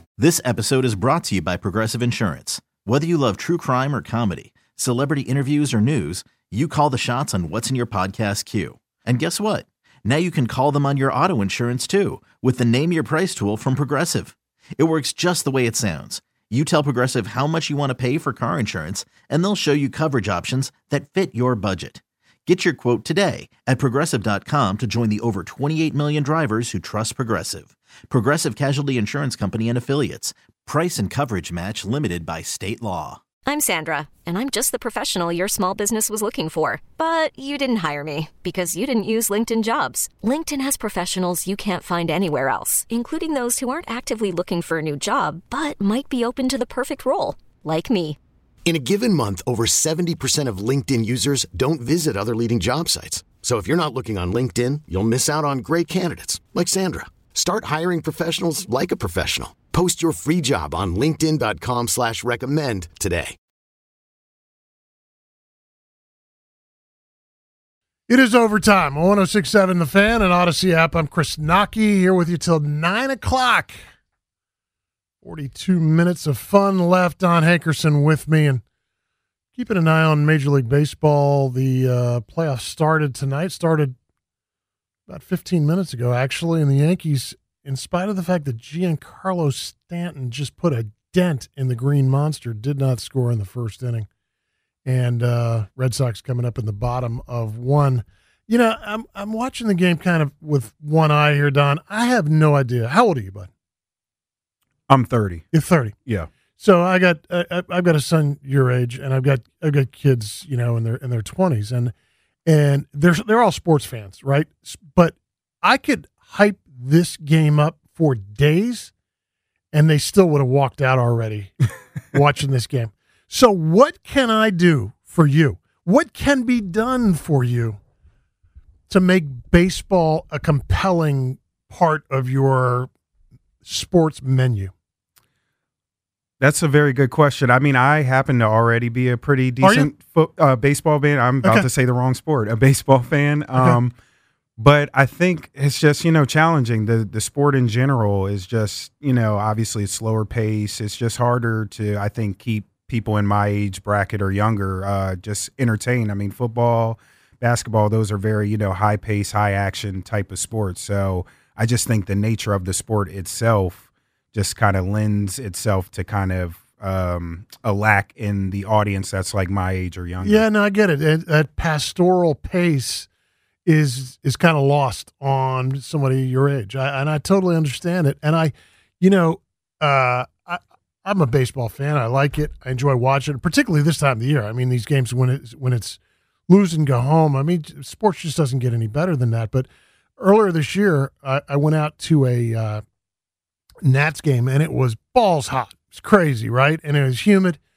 This episode is brought to you by Progressive Insurance. Whether you love true crime or comedy, celebrity interviews or news, you call the shots on what's in your podcast queue. And guess what? Now you can call them on your auto insurance too with the Name Your Price tool from Progressive. It works just the way it sounds. You tell Progressive how much you want to pay for car insurance, and they'll show you coverage options that fit your budget. Get your quote today at progressive.com to join the over 28 million drivers who trust Progressive. Progressive Casualty Insurance Company and Affiliates. Price and coverage match limited by state law. I'm Sandra, and I'm just the professional your small business was looking for. But you didn't hire me because you didn't use LinkedIn jobs. LinkedIn has professionals you can't find anywhere else, including those who aren't actively looking for a new job but might be open to the perfect role, like me. In a given month, over 70% of LinkedIn users don't visit other leading job sites. So if you're not looking on LinkedIn, you'll miss out on great candidates like Sandra. Start hiring professionals like a professional. Post your free job on LinkedIn.com slash recommend today. It is overtime. 1067 The Fan and Audacy app. I'm Chris Knoche here with you till 9 o'clock. 42 minutes of fun left. Don Hankerson with me and keeping an eye on Major League Baseball. The uh, playoffs started tonight, started about 15 minutes ago, actually. And the Yankees, in spite of the fact that Giancarlo Stanton just put a dent in the Green Monster, did not score in the first inning and uh, Red Sox coming up in the bottom of one. You know, I'm I'm watching the game kind of with one eye here, Don. I have no idea. How old are you, bud? I'm 30. You're 30. Yeah. So I got uh, I've got a son your age, and I've got I've got kids, you know, in their in their 20s, and and they're they're all sports fans, right? But I could hype this game up for days, and they still would have walked out already watching this game. So, what can I do for you? What can be done for you to make baseball a compelling part of your sports menu? That's a very good question. I mean, I happen to already be a pretty decent fo- uh, baseball fan. I'm about Okay. to say the wrong sport, a baseball fan. Okay. But I think it's just you know challenging. The the sport in general is just you know obviously it's slower pace. It's just harder to I think keep people in my age bracket or younger uh, just entertained. I mean, football, basketball, those are very you know high pace, high action type of sports. So I just think the nature of the sport itself just kind of lends itself to kind of um, a lack in the audience that's like my age or younger. Yeah, no, I get it. That pastoral pace is is kind of lost on somebody your age, I, and I totally understand it. And I, you know, uh, I, I'm a baseball fan. I like it. I enjoy watching it, particularly this time of the year. I mean, these games when it's when it's lose and go home. I mean, sports just doesn't get any better than that. But earlier this year, I, I went out to a uh, Nats game, and it was balls hot. It's crazy, right? And it was humid.